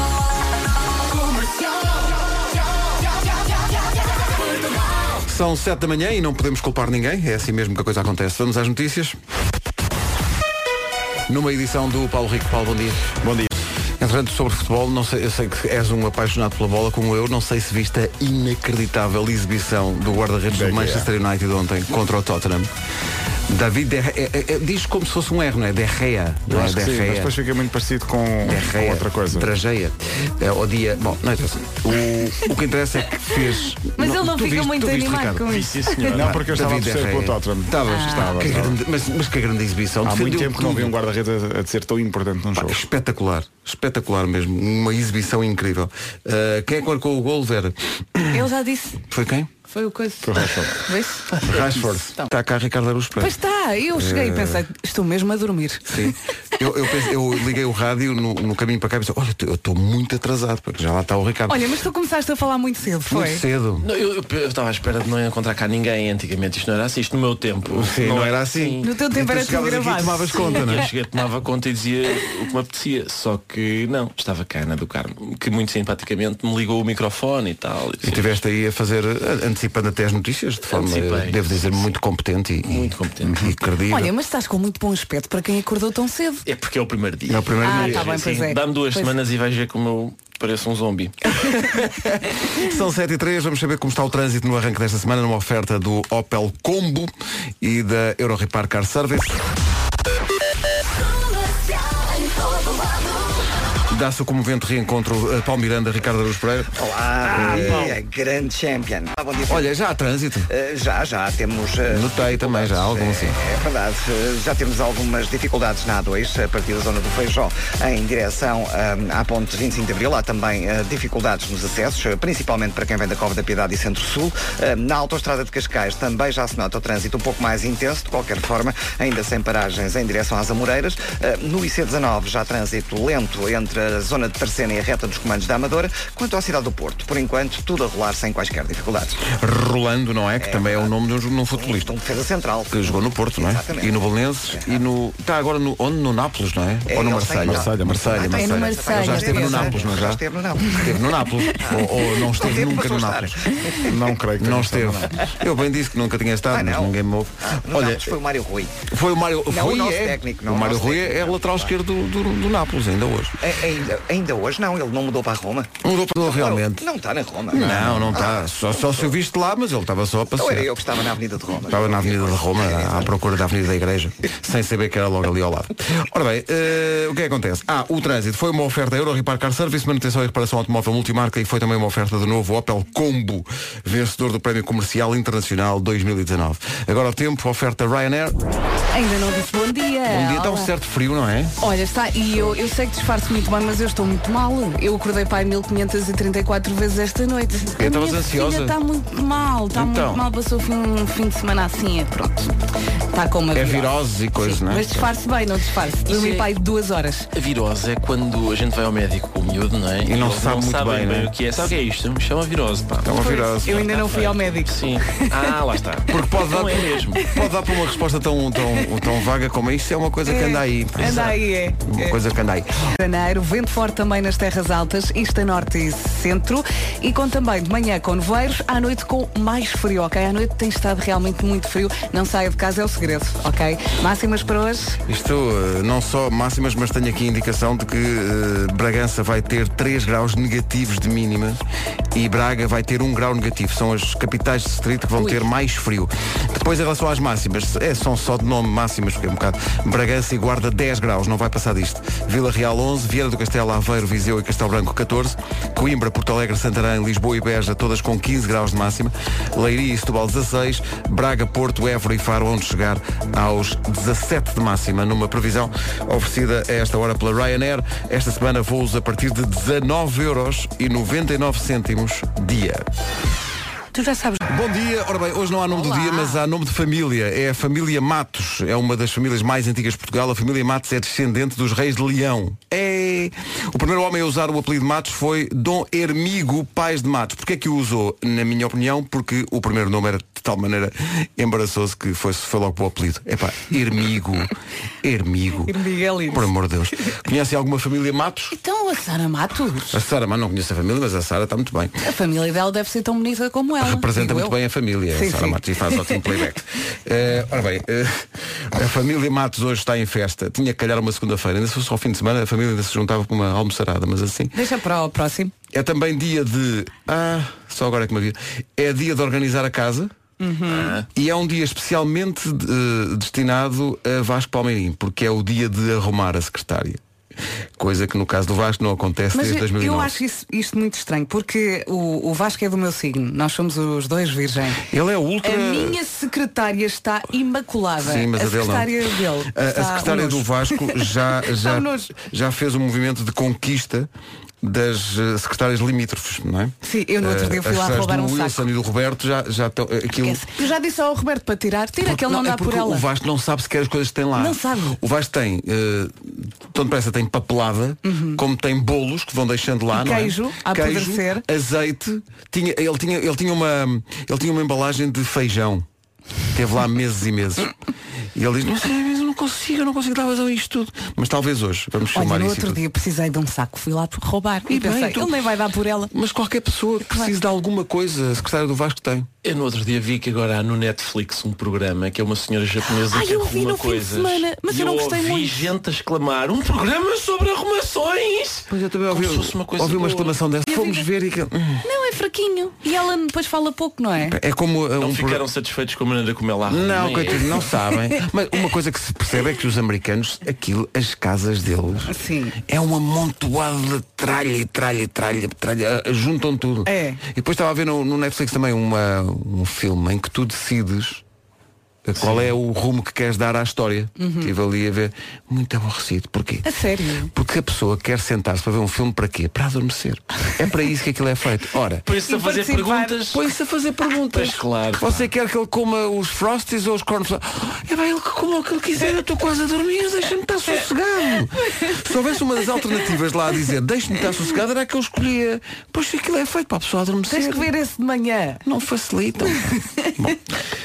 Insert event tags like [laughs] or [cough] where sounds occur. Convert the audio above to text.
São 7 da manhã e não podemos culpar ninguém. É assim mesmo que a coisa acontece. Vamos às notícias. Numa edição do Paulo Rico. Paulo, bom dia. Bom dia. Entretanto, sobre futebol, não sei, eu sei que és um apaixonado pela bola como eu, não sei se viste a inacreditável exibição do guarda-redes É do que Manchester United ontem contra o Tottenham. David De Gea- é- é- é- diz como se fosse um R, não é? Derreia. Eu Não é? acho que sim, mas Derreia. depois fica muito parecido com, com Derreia. outra coisa. Trajeia. É, o dia. Bom, não interessa. O, o que interessa é que fez. Mas ele não tu fica viste- muito tu viste, animado Ricardo? com isso. Não, porque eu estava a David torcer pelo Derreia. Tottenham. Tá Estavas, Estava, é Que estava. grande- mas, mas que grande exibição. Há muito Defendeu tempo que não vi tudo. um guarda-redes a, a ser tão importante num Pá, jogo. espetacular, espetacular mesmo. Uma exibição incrível. Ah, quem é que marcou o gol, Vera? Ele já disse, Foi quem? foi o coisa. Foi o Rashford. Vês? Rashford. Então. Está cá Ricardo Aruz Pereira. Pois tá. está, eu cheguei e pensei, estou mesmo a dormir. Eh, Sim. Eu, eu pensei- eu liguei o rádio no, no caminho para cá e pensei, olha, eu estou muito atrasado, porque já lá está o Ricardo. Olha, mas tu começaste a falar muito cedo, muito foi? cedo. Não, eu eu estava à espera de não encontrar cá ninguém antigamente. Isto não era assim, isto no meu tempo. é Sim, não era assim. No teu tempo era tudo chegavas aqui e gravado. tomavas conta, não Eu é? cheguei, tomava conta e dizia o que me apetecia. Só que não, estava cá a Ana do Carmo, que muito simpaticamente me ligou o microfone e tal. E estiveste aí a fazer, a- antecipando até as notícias, de forma, Antecipei. eu devo dizer, muito competente e, Muito competente. e credível. Olha, mas estás com muito bom aspecto para quem acordou tão cedo. É porque é o primeiro dia. É o primeiro Ah, dia. tá bem, pois Sim, é. Dá-me duas Pois- semanas e vais ver como eu pareço um zombi. São 7 e 3, vamos saber como está o trânsito no arranque desta semana, numa oferta do Opel Combo e da Euro Repar Car Service. Dá-se o comovente reencontro eh, Paulo Miranda, Ricardo Aruz Pereira. Olá, é, grande champion. Olá, bom dia. Olha, já há trânsito. Eh, já, já temos. eh, Notei também já algum, eh, sim. É verdade, eh, já temos algumas dificuldades na A2, a partir da zona do Feijó, em direção eh, à ponte 25 de Abril. Há também eh, dificuldades nos acessos, eh, principalmente para quem vem da Cova da Piedade e Centro-Sul. Eh, na Autostrada de Cascais também já se nota o trânsito um pouco mais intenso, de qualquer forma, ainda sem paragens em direção às Amoreiras. Eh, no IC19 já trânsito lento entre a zona de Terceira e a reta dos comandos da Amadora. Quanto à cidade do Porto, por enquanto, tudo a rolar sem quaisquer dificuldades. Rolando, não é? Que também é o nome de um, de um futebolista. Um defesa central. Que jogou no Porto, não é? Exatamente. E no Belenenses e no. Está agora no. Onde? No Nápoles, não é? É, Ou no ele Marselha? está em- Marselha, Ah, é Marselha. no Marselha. Já esteve no Marselha. Nápoles, não é? Já Já esteve no Nápoles. esteve no [laughs] Nápoles. Ou, ou não esteve teve, nunca no passou a Nápoles. Não creio que Não tenha esteve. estado, Eu bem disse que nunca tinha estado, Ah, mas não. ninguém me ouve. No Olha, Nápoles foi o Mário Rui. foi o Mário Não, o Rui. nosso é. técnico, não, o o Mário nosso Rui técnico. é lateral esquerdo do, do, do Nápoles, ainda hoje. A- Ainda, ainda hoje não, ele não mudou para a Roma. Mudou para realmente. Não está na Roma. Não, não está. Só, só se o viste lá, mas ele estava só a Ou passear. era eu É, que estava na Avenida de Roma. Estava na Avenida de Roma, à procura da Avenida da Igreja, sem saber que era logo ali ao lado. Ora bem, eh, o que é que acontece? Ah, o trânsito foi uma oferta Euro Repar Car Service, manutenção e reparação automóvel multimarca e foi também uma oferta do novo Opel Combo, vencedor do Prémio Comercial Internacional 2019. Agora o tempo, oferta Ryanair. Ainda não disse bom dia. Um dia está um Olá. certo frio, não é? Olha, está, e eu, eu sei que disfarço muito bem, mas eu estou muito mal. Eu acordei pai 1534 vezes esta noite. Eu A estavas minha filha ansiosa? Está muito mal, está Então. muito mal. Passou fim- um fim de semana assim, é pronto. Está com uma É virose. viroses e coisas, Sim, não é? Mas disfarce bem, não disfarce. Dormi é- pai duas horas. A virose é quando a gente vai ao médico com o miúdo, não é? E não eles sabe muito sabem bem, não é? o que é. Sabe o que é isto? Chama virose, pá. É uma virose. Eu ainda não fui ao médico. Sim. Ah, lá está. Porque pode dar, Não é mesmo. pode dar para uma resposta tão, tão, tão vaga como isto, é uma coisa que anda aí. Anda aí, é. Uma É. coisa que anda aí. Janeiro, vento forte também nas terras altas, isto a norte e centro, e com também de manhã com nevoeiros, à noite com mais frio, ok? À noite tem estado realmente muito frio, não saia de casa, é o segredo, ok? Máximas para hoje, Isto eh, não só máximas, mas tenho aqui a indicação de que eh, Bragança vai ter 3 graus negativos de mínima e Braga vai ter 1 grau negativo. São as capitais de distrito que vão Ui. ter mais frio. Depois, em relação às máximas, é, são só de nome máximas, porque é um bocado. Bragança e Guarda 10 graus, não vai passar disto. Vila Real 11, Vieira do Castelo, Aveiro, Viseu e Castelo Branco 14, Coimbra, Porto Alegre, Santarém, Lisboa e Beja, todas com 15 graus de máxima, Leiria e Setúbal 16, Braga, Porto, Évora e Faro, onde chegar aos 17 de máxima, numa previsão oferecida a esta hora pela Ryanair. Esta semana voos a partir de 19 euros e 99 cêntimos dia. tu já sabes. Bom dia, ora bem, hoje não há nome do Olá. dia, mas há nome de família. É a família Matos, é uma das famílias mais antigas de Portugal. A família Matos é descendente dos reis de Leão. É... O primeiro homem a usar o apelido Matos foi Dom Hermigo Pais de Matos. Porquê é que o usou? Na minha opinião, porque o primeiro nome era de tal maneira embaraçoso que foi, foi logo para o apelido. Epá, Hermigo. Hermigo. Hermigo é lindo. Por amor de Deus. Conhece alguma família Matos? Então a Sara Matos, A Sara, mas não conheço a família, mas a Sara está muito bem. a família dela deve ser tão bonita como ela. Representa digo muito eu. bem a família, Sim, a Sara sim. Matos, e faz ótimo playback. [laughs] Eh, ora bem, eh, a família Matos hoje está em festa. Tinha que calhar uma segunda-feira, ainda se fosse ao fim de semana, a família ainda se juntava para uma almoçarada, mas assim. Deixa para o próximo. É também dia de. Ah, só agora é que me havia. É dia de organizar a casa. Uhum. E é um dia especialmente eh, destinado a Vasco Palmeirim, porque é o dia de arrumar a secretária. Coisa que no caso do Vasco não acontece Mas desde eu, 2009. eu acho isso- isto muito estranho, porque o, o Vasco é do meu signo, nós somos os dois virgem. Ele é ultra. A minha secretária está imaculada. Sim, mas a, a dele não. Eh, secretária dele. A- A, está secretária um do nojo. Vasco já, [laughs] Está já, um nojo. já fez um movimento de conquista das eh, secretárias limítrofes, não é? Sim, eu no outro Eh, dia fui as lá secretárias roubar um do saco. Wilson e do Roberto já, já estão. eh, Aquilo... Esquece. Eu já disse ao Roberto para tirar, tira Porque que ele não, é dá por porque ela. O Vasco não sabe sequer as coisas que tem lá. Não sabe. O Vasco tem, eh, tão depressa tem papelada, como tem bolos que vão deixando lá, Uhum. E não é? queijo a apodrecer. azeite. Tinha, ele, tinha, ele, tinha uma, ele tinha uma embalagem de feijão. Teve lá meses e meses. E ele diz, não sei, mas eu não consigo, eu não consigo dar vazão a isto tudo. Mas talvez hoje, vamos Olha, chamar isso. no e outro tudo. dia precisei de um saco, fui lá roubar. E, E bem, pensei, tu- ele nem vai dar por ela. Mas qualquer pessoa que precise de alguma coisa, a secretária do Vasco tem. Eu no outro dia vi que agora há no Netflix um programa que é uma senhora japonesa Ai, que eu vi arruma no fim de coisas. semana, mas e eu não gostei ouvi muito. gente a exclamar, um programa sobre arrumações! Pois eu também Como ouvi, se fosse uma coisa ouvi uma boa. exclamação dessa. E a Fomos vida? ver e que. hum, Não, é fraquinho. E ela depois fala pouco, não é? É como eh, um Não pro- ficaram satisfeitos com a maneira como ela arruma. Não, é? coitado, não sabem. Mas uma coisa que se percebe é que os americanos, aquilo, as casas deles, Sim. é um amontoado de tralha, e tralha, e tralha, tralha, ah, juntam tudo. É. E depois estava a ver no, no Netflix também uma, um filme em que tu decides qual é o rumo que queres dar à história. Estive ali a ver. Muito aborrecido. Porquê? A sério. Porque a pessoa quer sentar-se para ver um filme para quê? Para adormecer. É para isso que aquilo é feito. Ora, Põe-se E a fazer participar. perguntas. Põe-se a fazer perguntas. Pois claro, pá. Você quer que ele coma os Frosties ou os cornflakes? É bem, ele que coma o que ele quiser, eu estou quase a dormir, deixa-me estar sossegado. Se houvesse uma das alternativas lá a dizer deixa-me estar sossegado, era a que eu escolhia. Pois aquilo é feito para a pessoa adormecer. Tens que ver esse de manhã. Não [laughs] facilitam. Bom,